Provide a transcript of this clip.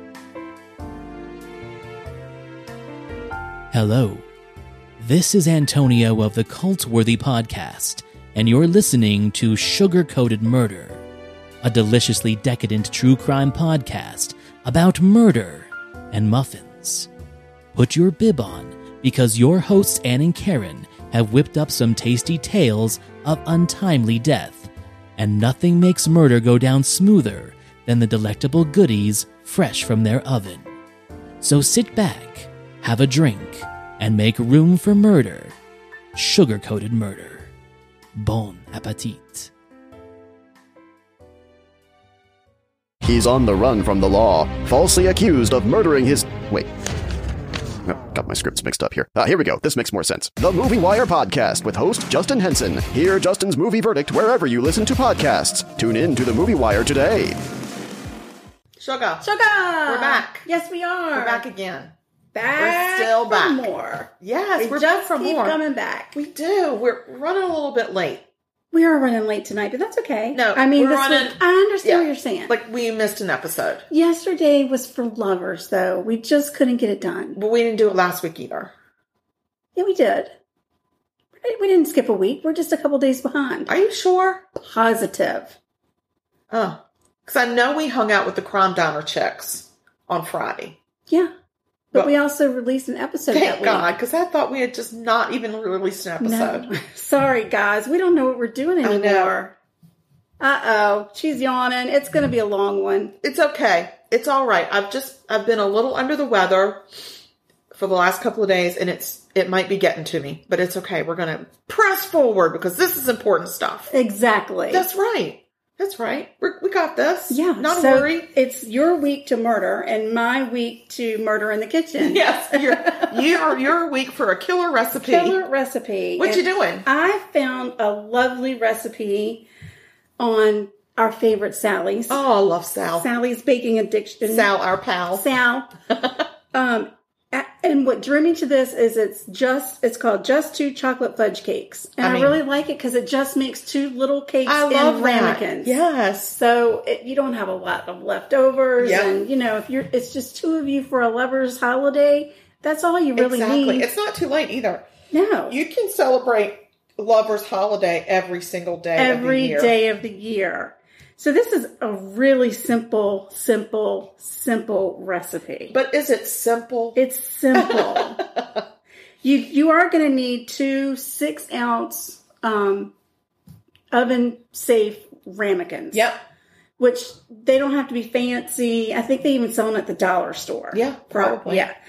Hello. This is Antonio of the Cultworthy Podcast, and you're listening to Sugar Coated Murder, a deliciously decadent true crime podcast about murder and muffins. Put your bib on because your hosts, Ann and Karen, have whipped up some tasty tales of untimely death, and nothing makes murder go down smoother than the delectable goodies fresh from their oven. So sit back, have a drink, and make room for murder. Sugar coated murder. Bon appetit. He's on the run from the law, falsely accused of murdering his. Wait. Oh, got my scripts mixed up here. Uh, here we go. This makes more sense. The Movie Wire Podcast with host Justin Henson. Hear Justin's movie verdict wherever you listen to podcasts. Tune in to the Movie Wire today. Sugar. Sugar! We're back. Yes, we are. We're back again. Back We're still for back. more. Yes, we we're just back for keep more. coming back. We, We do. We're running a little bit late. are running late tonight, but that's okay. No, I mean we're this running- week. I understand what Yeah. you're saying. Like we missed an episode, yesterday was for lovers, though. We just couldn't get it done. but we didn't do it last week either. Yeah, we did. We- We didn't skip a week. We're just a couple days behind. Are you sure? Positive. Oh, because I know we hung out with the crime diner chicks on Friday. Yeah, but Well- we also released an episode that Thank week. God, because I thought we had just not even released an episode. No, sorry guys, we don't know what we're doing I know. anymore. Uh oh, she's yawning. It's going to be a long one. It's okay. It's all right. I've just I've been a little under the weather for the last couple of days, and it's it might be getting to me, but it's okay. We're gonna press forward because this is important stuff. Exactly. That's right. That's right. We're, we got this. Yeah. Not so a worry. It's your week to murder and my week to murder in the kitchen. Yes. You're, you are, you're a week for a killer recipe. Killer recipe. what you And doing? I found a lovely recipe on our favorite Sally's. Oh, I love Sal. Sal, Sally's Baking Addiction. our pal. Sal. um, a- and what drew me to this is it's just it's called just two chocolate fudge cakes, and I I, mean- really like it because it just makes two little cakes I love in that. ramekins. Yes. So it, you don't have a lot of leftovers, Yep. and you know if you're, it's just two of you for a lovers' holiday. That's all you really exactly. need. It's not too late either. no, You can celebrate Lover's Holiday every single day. every of the year. day of the year. So this is a really simple, simple, simple recipe. But is it simple? It's simple. you you are going to need two six ounce um, oven safe ramekins. yep. Which they don't have to be fancy. I think they even sell them at the dollar store. Yeah, probably. Yeah.